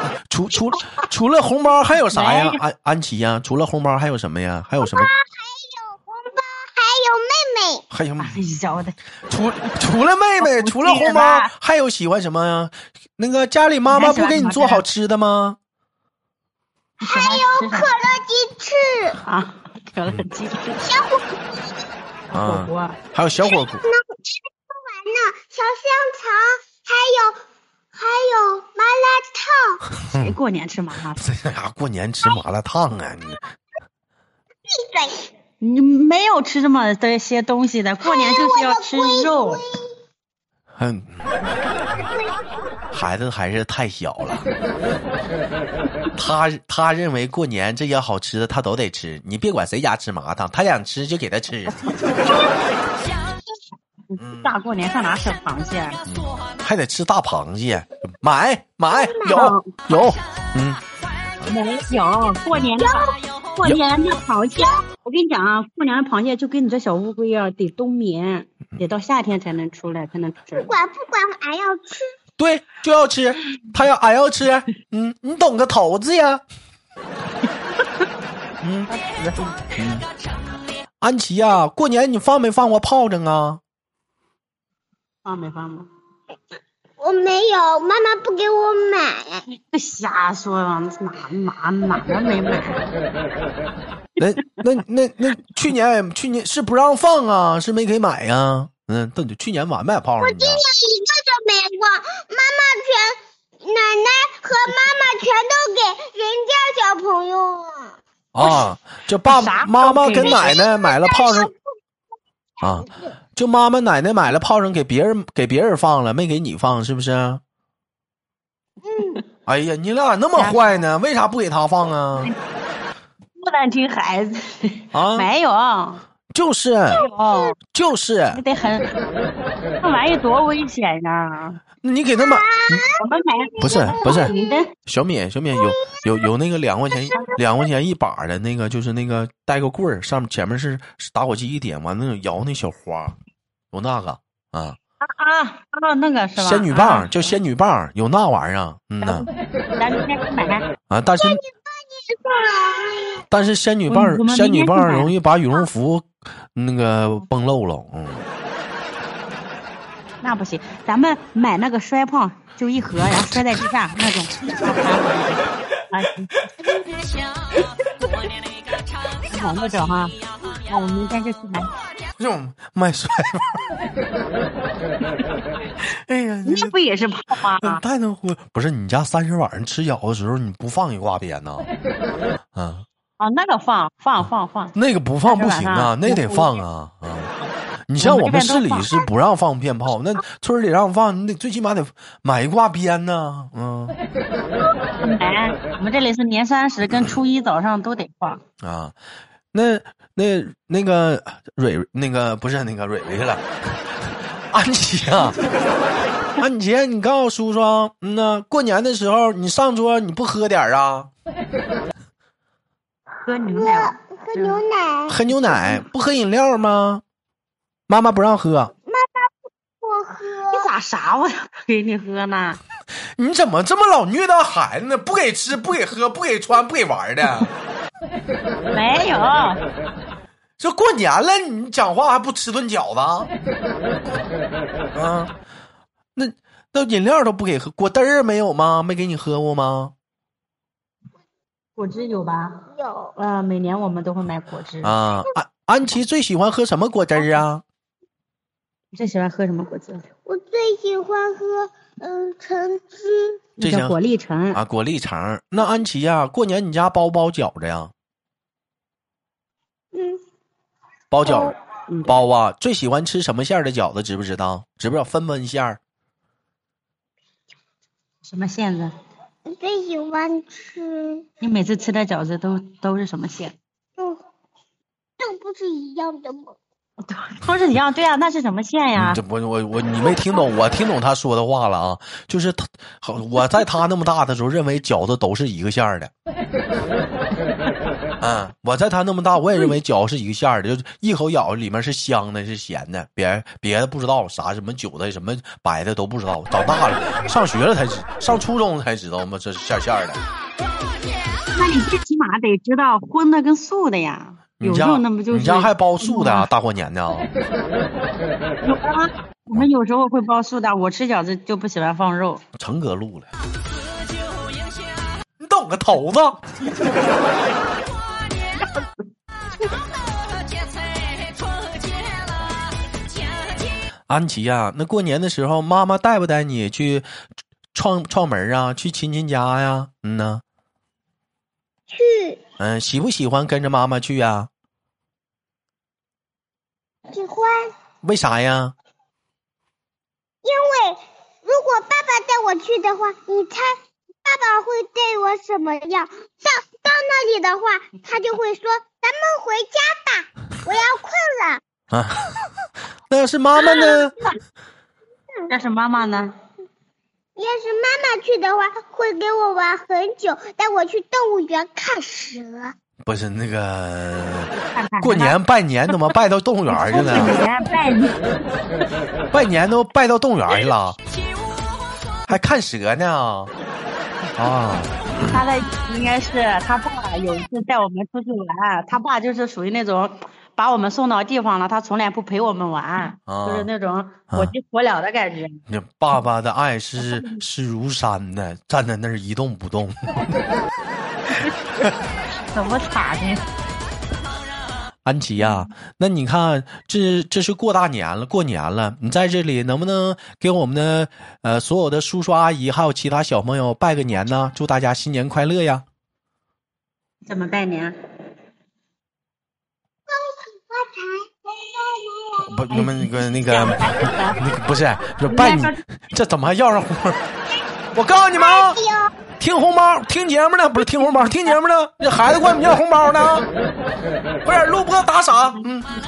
除除除了红包还有啥呀来？安安琪呀，除了红包还有什么呀？还有什么？还有红包，还有妹妹，还有哎呦的，除除了妹妹，我不除了记得红包了，还有喜欢什么呀？那个家里妈妈不给你做好吃的吗？还有可乐鸡翅、啊，可乐鸡翅、小火火啊，锅，还有小火锅。 呢，吃不完呢，小香肠，还有还有麻辣烫，谁哎过年吃麻辣烫？这家啊过年吃麻辣烫啊？你闭嘴。你没有吃这么这些东西的，过年就是要吃肉。嗯，孩子还是太小了。他他认为过年这些好吃的他都得吃，你别管谁家吃麻辣烫，他想吃就给他吃。嗯大过年上哪吃螃蟹？还得吃大螃蟹，买买有有，嗯，没有，过年的过年的螃蟹，我跟你讲啊，过年的螃蟹就跟你这小乌龟啊，得冬眠，得到夏天才能出来才能吃不。管不管，俺要吃。对，就要吃，他要哎俺要吃，嗯，你懂个头子呀，嗯嗯，安琪呀、过年你放没放过炮仗啊？放没放吗？我没有，妈妈不给我买。这瞎说啊，哪哪哪儿没买？ 那那那那去年去年是不让放啊，是没给买呀、嗯，到底去年晚买炮仗呢？一个都没忘，妈妈全、奶奶和妈妈全都给人家小朋友了。啊，就爸啥妈妈都给跟奶奶买了炮 仗，啊，就妈妈奶奶买了炮仗给别人给别人放了，没给你放，是不是？嗯。嗯哎呀，你俩咋那么坏呢？为啥不给他放啊？不能听孩子。 啊，没有，就是有，就是，你 得很，那玩意多危险呀！你给他买，我们买不是不是，你的小敏，小敏有有有那个两块钱两块钱一把的那个，就是那个带个棍儿，上面前面是是打火机一点，完了摇那小花，有那个啊，啊啊那个是吧？仙女啊棒叫仙女棒，有那玩意儿，嗯 呐咱明天去买。啊，但是但是仙女棒啊我们仙女明棒天去买啊容易把羽绒服那个崩漏了，嗯，那不行，咱们买那个摔炮，就一盒，然后摔在地下那种。 啊， 好那种哈。那我们明天就去买。 这种卖摔吧， 哎呀，你那不也是炮吗？太能忽悠，不是你家三十晚上吃饺子的时候你不放一挂鞭 呐？啊。啊，那个放放放放。那个不放不行啊，但那是晚上得放啊啊！你像我们市里是不让放鞭炮，那村里让放，你得最起码得买一挂鞭呢、嗯买，哎我们这里是年三十跟初一早上都得放。啊，那那那个蕊那个不是那个蕊蕊了，安琪啊，安琪，你告诉叔叔，嗯呐，过年的时候你上桌你不喝点儿啊？喝牛奶吧，喝喝牛奶，喝牛奶不喝饮料吗？妈妈不让喝，我喝你。咋啥我都不给你喝呢？你怎么这么老虐待孩子呢？不给吃，不给喝，不给穿，不给玩的。没有，这过年了，你讲话还不吃顿饺子？啊，那那饮料都不给喝，果汁儿没有吗？没给你喝过吗？果汁有吧？有呃，每年我们都会买果汁。啊，安安琪最喜欢喝什么果汁儿啊？你最喜欢喝什么果汁？我最喜欢喝嗯橙汁，这那叫行果粒橙。啊，果粒橙儿。那安琪呀、过年你家包不包饺子呀？嗯，包饺子嗯，包啊！最喜欢吃什么馅儿的饺子？知不知道？知不知道分分馅儿？什么馅子？我最喜欢吃，你每次吃的饺子都都是什么馅？嗯，这不是一样的吗？都都是一样，对啊，那是什么馅呀嗯、这？不，我我你没听懂，我听懂他说的话了啊，就是他，好，我在他那么大的时候，认为饺子都是一个馅儿的。嗯，我在他那么大，我也认为饺子是一个馅儿的，就是一口咬里面是香的，是咸的，别别的不知道啥，什么韭菜、什么白的都不知道。长大了，上学了才知，上初中才知道嘛，这是馅儿馅儿的。那你最起码得知道荤的跟素的呀。你有家肉那么就你家是嗯还包素的、啊，大过年的啊。有啊，我们有时候会包素的，我吃饺子就不喜欢放肉。成哥录了，你懂个头子！ 安琪呀、那过年的时候，妈妈带不带你去串串门啊？去亲戚家呀、嗯呐，去嗯，喜不喜欢跟着妈妈去啊呀、喜欢，为啥呀？因为如果爸爸带我去的话，你猜爸爸会对我什么样？到到那里的话，他就会说：“咱们回家吧，我要困了。啊， 那要是妈妈呢？但是妈妈呢？”要是妈妈去的话，会给我玩很久，带我去动物园看蛇。不是那个看看过年拜年，怎么拜到动物园去过了？年拜年，拜年都拜到动物园去了，还看蛇呢？啊，他的应该是呃他爸有一次带我们出去玩，啊他爸就是属于那种把我们送到地方了，他从来不陪我们玩，啊就是那种火急火燎的感觉。你爸爸的爱是是如山的，站在那儿一动不动。啊怎么惨呢？安琪呀、那你看，这这是过大年了，过年了，你在这里能不能给我们的呃所有的叔叔阿姨还有其他小朋友拜个年呢？祝大家新年快乐呀！怎么拜年？不，那么那个那个，那个不是，就拜你，这怎么还要上红包？我告诉你们啊，哎听红包，听节目呢，不是听红包，听节目呢，这孩子管你们要红包呢，不是录播打赏，嗯，